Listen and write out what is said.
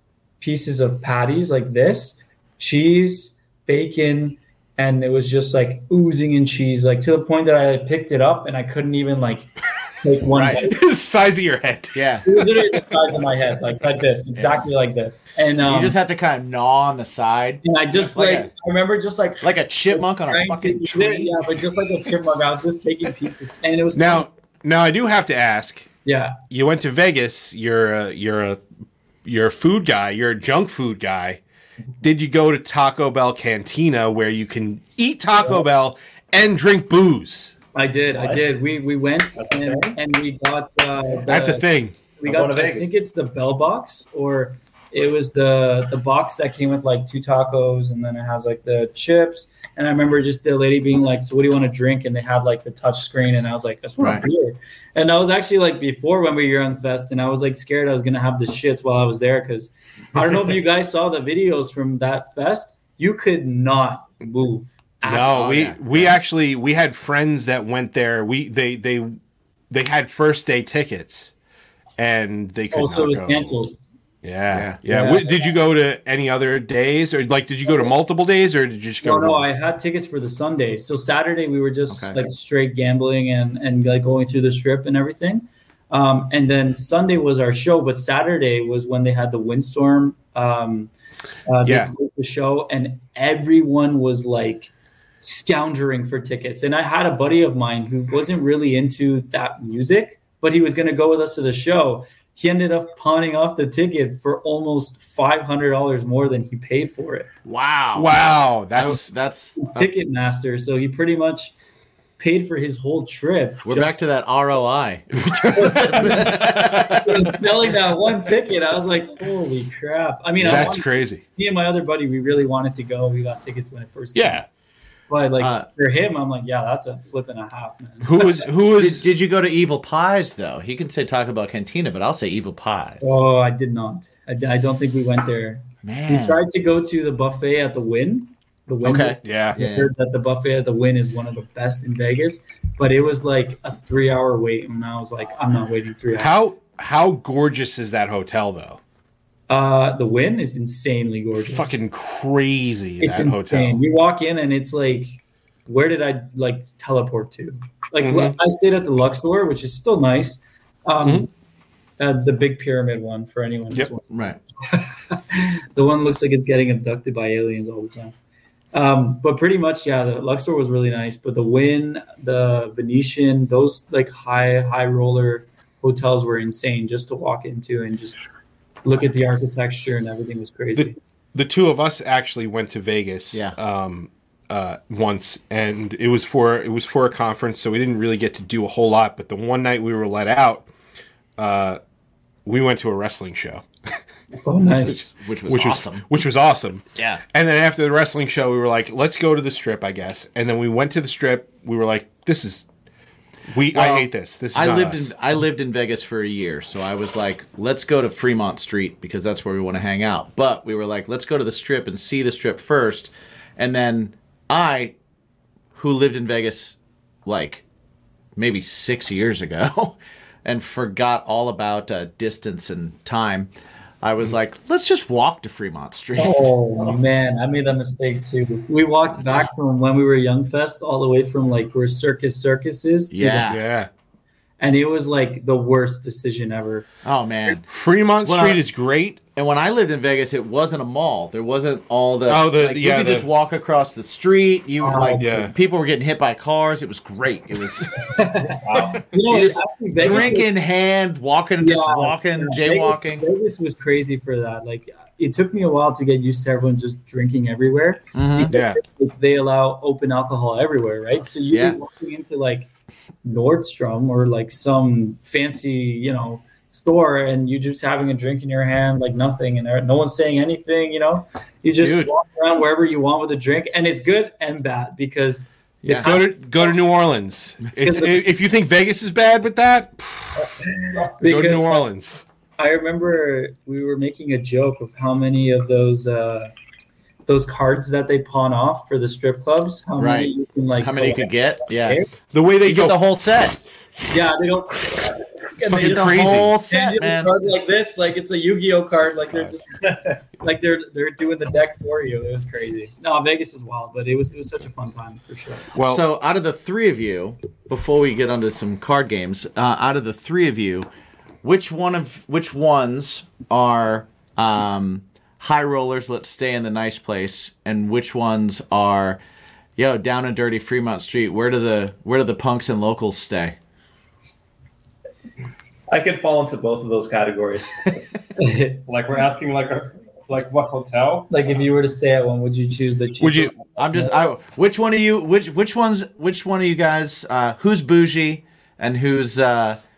pieces of patties like this, cheese, bacon, and it was just like oozing in cheese, like to the point that I had picked it up and I couldn't even like take one bite. Size of your head. Yeah. It was literally the size of my head, like like this, exactly like this. And um, You just have to kind of gnaw on the side and I just like like, a- I remember just like like a chipmunk on a trying to fucking eat it, tree. Yeah, but just like a chipmunk, I was just taking pieces, and it was Now, now I do have to ask. yeah, You went to Vegas. You're a, you're a you're a food guy. You're a junk food guy. Did you go to Taco Bell Cantina where you can eat Taco Bell and drink booze? I did, I What? did. We we went That's a and, and we got uh, the, That's a thing. We I'm got going to I Vegas. think it's the bell box or it was the the box that came with like two tacos and then it has like the chips and I remember just the lady being like, "So what do you want to drink?" and they had like the touch screen and I was like, "I just Right. want a beer." And I was actually like before when we were on fest and I was like scared I was gonna have the shits while I was there because I don't know if you guys saw the videos from that fest. You could not move. at No, Oh, we yeah. we actually we had friends that went there. We they they they had first day tickets, and they could all. Oh, so not it was go. canceled. Yeah, Yeah. yeah. Yeah. Wh- Did you go to any other days, or like did you go to multiple days, or did you just go? No, to no, one? I had tickets for the Sunday. So Saturday we were just Okay. like straight gambling and and like going through the strip and everything. Um, and then Sunday was our show, but Saturday was when they had the windstorm. Um, uh, they Yeah. closed the show, and everyone was like scoundering for tickets. And I had a buddy of mine who wasn't really into that music, but he was going to go with us to the show. He ended up pawning off the ticket for almost five hundred dollars more than he paid for it Wow. Wow, That's that's that's. uh, ticket master, Uh, so he pretty much paid for his whole trip. We're just back to that ROI. from selling that one ticket. I was like, holy crap! I mean, I that's wanted, crazy. me and my other buddy, we really wanted to go. We got tickets when it first. came. Yeah, but like Uh, for him, I'm like, yeah, that's a flip and a half, man. who was who did, was did you go to Evil Pies though? He can say Taco Bell Cantina, but I'll say Evil Pies. Oh, I did not. I, I don't think we went there. man. We tried to go to the buffet at the Win. The Win. Okay. yeah. I heard that the buffet at the Win is one of the best in Vegas, but it was like a three-hour wait, and I was like, I'm not waiting three hours. How how gorgeous is that hotel though? Uh, the win is insanely gorgeous. Fucking crazy it's that insane. hotel. You walk in and it's like, where did I like teleport to? Like Mhm. I stayed at the Luxor, which is still nice. Um, Mhm. uh, the big pyramid one for anyone. who's Yep. wondering. Right. The one looks like it's getting abducted by aliens all the time. Um, but pretty much, yeah, the Luxor was really nice. But the Win, the Venetian, those like high high roller hotels were insane just to walk into and just look at the architecture and everything was crazy. The two of us actually went to Vegas. Yeah. Um, uh, once and it was for it was for a conference, so we didn't really get to do a whole lot. But the one night we were let out, uh, we went to a wrestling show, Oh, nice. Which was which awesome. was which was awesome. yeah. And then after the wrestling show, we were like, let's go to the strip, I guess. And then we went to the strip. We were like, this is, we, Well, I hate this. This is I not lived us. in I lived in Vegas for a year, so I was like, let's go to Fremont Street because that's where we want to hang out. But we were like, let's go to the strip and see the strip first. And then I, who lived in Vegas like maybe six years ago and forgot all about uh, distance and time, I was like, let's just walk to Fremont Street. Oh man, I made that mistake too. We walked back from when we were Young Fest all the way from like where Circus Circus is. To Yeah. yeah. and it was like the worst decision ever. Oh man. Fremont Well, Street I- is great. And when I lived in Vegas, it wasn't a mall. There wasn't all the. Oh, the- like, you yeah, could the- just walk across the street. You Oh, like yeah. people were getting hit by cars. It was great. It was You know, You it's just actually Vegas drink in hand, walking, just Yeah, walking, was, jaywalking. Vegas, Vegas was crazy for that. Like it took me a while to get used to everyone just drinking everywhere. Mhm. Yeah. Like, they allow open alcohol everywhere, right? So you're Yeah. walking into like Nordstrom or like some fancy, you know, store, and you just having a drink in your hand, like nothing, and there, no one's saying anything. You know, you just Dude. walk around wherever you want with a drink, and it's good and bad because Yeah. Go to, go to New Orleans. It's, Because of- if you think Vegas is bad with that, go to because New Orleans. I remember we were making a joke of how many of those. uh those cards that they pawn off for the strip clubs, how Right. many you can like How many you could collect. get? Yeah, The way they you get go, the whole set. Yeah, they don't. It's and they fucking did a crazy. Whole They set, did a man. card like this, like it's a Yu-Gi-Oh card, like they're just like they're they're doing the deck for you. It was crazy. No, Vegas is wild, but it was it was such a fun time for sure. Well, So, out of the three of you, before we get onto some card games, uh, out of the three of you, which one of which ones are um, high rollers? Let's stay in the nice place, and which ones are, yo, down and dirty Fremont Street? Where do the where do the punks and locals stay? I could fall into both of those categories. Like we're asking like a, like what hotel? Like if you were to stay at one, would you choose the? would you? I'm just, I, which one of you, which which ones, which one of you guys, uh, who's bougie and who's uh,